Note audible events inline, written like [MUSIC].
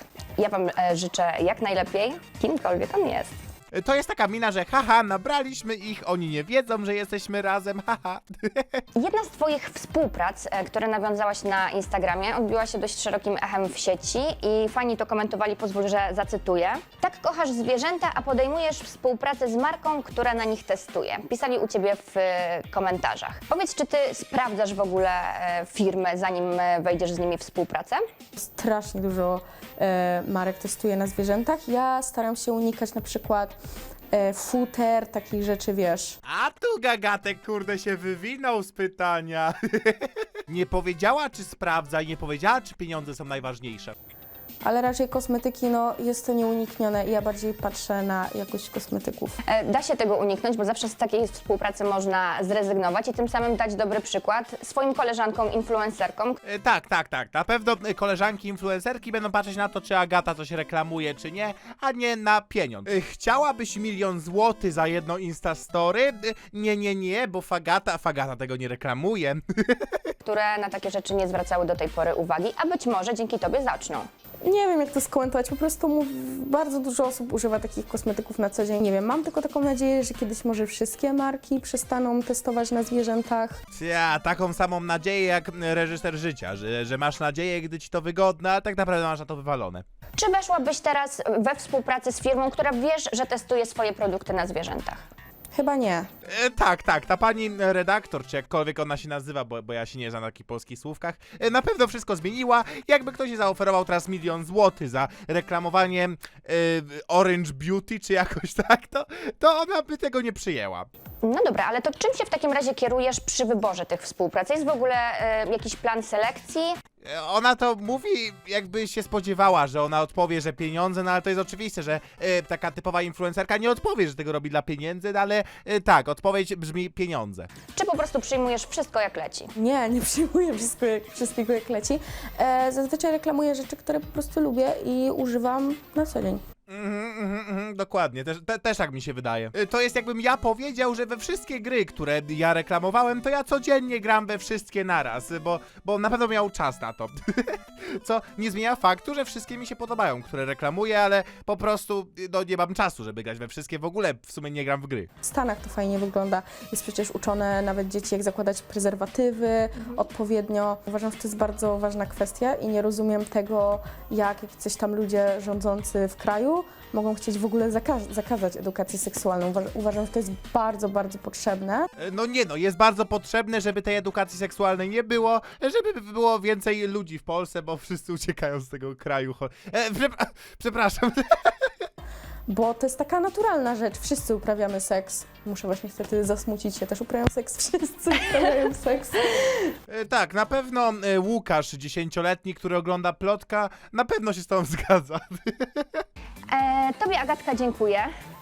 ja Wam e, życzę jak najlepiej, kimkolwiek on jest. To jest taka mina, że haha, nabraliśmy ich, oni nie wiedzą, że jesteśmy razem, haha. [LAUGHS] Jedna z Twoich współprac, e, które nawiązałaś na Instagramie, odbiła się dość szerokim echem w sieci i fani to komentowali, pozwól, że zacytuję. Tak kochasz zwierzęta, a podejmujesz współpracę z marką, która na nich testuje. Pisali u Ciebie w e, komentarzach. Powiedz, czy Ty sprawdzasz w ogóle e, firmy, zanim e, wejdziesz z nimi w współpracę? Strasznie dużo e, marek testuje na zwierzętach. Ja staram się unikać na przykład e, futer, takich rzeczy, wiesz. A tu gagatek, kurde, się wywinął z pytania. [LAUGHS] nie powiedziała, czy sprawdza i nie powiedziała, czy pieniądze są najważniejsze. Ale raczej kosmetyki, no jest to nieuniknione i ja bardziej patrzę na jakość kosmetyków. E, Da się tego uniknąć, bo zawsze z takiej współpracy można zrezygnować i tym samym dać dobry przykład swoim koleżankom, influencerkom, E, tak, tak, tak. Na pewno e, koleżanki influencerki będą patrzeć na to, czy Agata coś reklamuje, czy nie, a nie na pieniądz. E, chciałabyś milion złotych za jedno Instastory? E, nie, nie, nie, bo Fagata, Fagata tego nie reklamuje. [LAUGHS] które na takie rzeczy nie zwracały do tej pory uwagi, a być może dzięki Tobie zaczną. Nie wiem, jak to skomentować. Po prostu bardzo dużo osób używa takich kosmetyków na co dzień. Nie wiem, mam tylko taką nadzieję, że kiedyś może wszystkie marki przestaną testować na zwierzętach. Ja, taką samą nadzieję jak reżyser życia, że, że masz nadzieję, gdy ci to wygodne, a tak naprawdę masz na to wywalone. Czy weszłabyś teraz we współpracę z firmą, która wiesz, że testuje swoje produkty na zwierzętach? Chyba nie. E, tak, tak, ta pani redaktor, czy jakkolwiek ona się nazywa, bo, bo ja się nie znam na takich polskich słówkach, e, na pewno wszystko zmieniła. Jakby ktoś jej zaoferował teraz milion złotych za reklamowanie e, Orange Beauty, czy jakoś [LAUGHS] tak, to, to ona by tego nie przyjęła. No dobra, ale to czym się w takim razie kierujesz przy wyborze tych współprac? Jest w ogóle e, jakiś plan selekcji? E, Ona to mówi, jakby się spodziewała, że ona odpowie, że pieniądze, no ale to jest oczywiste, że e, taka typowa influencerka nie odpowie, że tego robi dla pieniędzy, no ale e, tak, odpowiedź brzmi pieniądze. Czy po prostu przyjmujesz wszystko jak leci? Nie, nie przyjmuję wszystko, jak, wszystkiego jak leci. E, zazwyczaj reklamuję rzeczy, które po prostu lubię i używam na co dzień. Mhm, mhm, mhm, dokładnie, też, te, też tak mi się wydaje. Y, To jest jakbym ja powiedział, że we wszystkie gry, które ja reklamowałem, to ja codziennie gram we wszystkie naraz, y, bo, bo na pewno miał czas na to. [LAUGHS] Co nie zmienia faktu, że wszystkie mi się podobają, które reklamuję, ale po prostu y, no, nie mam czasu, żeby grać we wszystkie. W ogóle w sumie nie gram w gry. W Stanach to fajnie wygląda. Jest przecież uczone nawet dzieci, jak zakładać prezerwatywy odpowiednio. Uważam, że to jest bardzo ważna kwestia i nie rozumiem tego, jak jacyś tam ludzie rządzący w kraju mogą chcieć w ogóle zaka- zakazać edukacji seksualną. Uważ- Uważam, że to jest bardzo, bardzo potrzebne. Y, No nie no, jest bardzo potrzebne, żeby tej edukacji seksualnej nie było, żeby było więcej ludzi w Polsce, bo wszyscy uciekają z tego kraju. E, przepra- [LAUGHS] przepraszam. [LAUGHS] Bo to jest taka naturalna rzecz. Wszyscy uprawiamy seks. Muszę właśnie niestety zasmucić się. Też uprawiam seks. Wszyscy uprawiają [LAUGHS] seks. E, Tak, na pewno e, Łukasz, dziesięcioletni, który ogląda plotka, na pewno się z tobą zgadza. E, tobie, Agatka, dziękuję.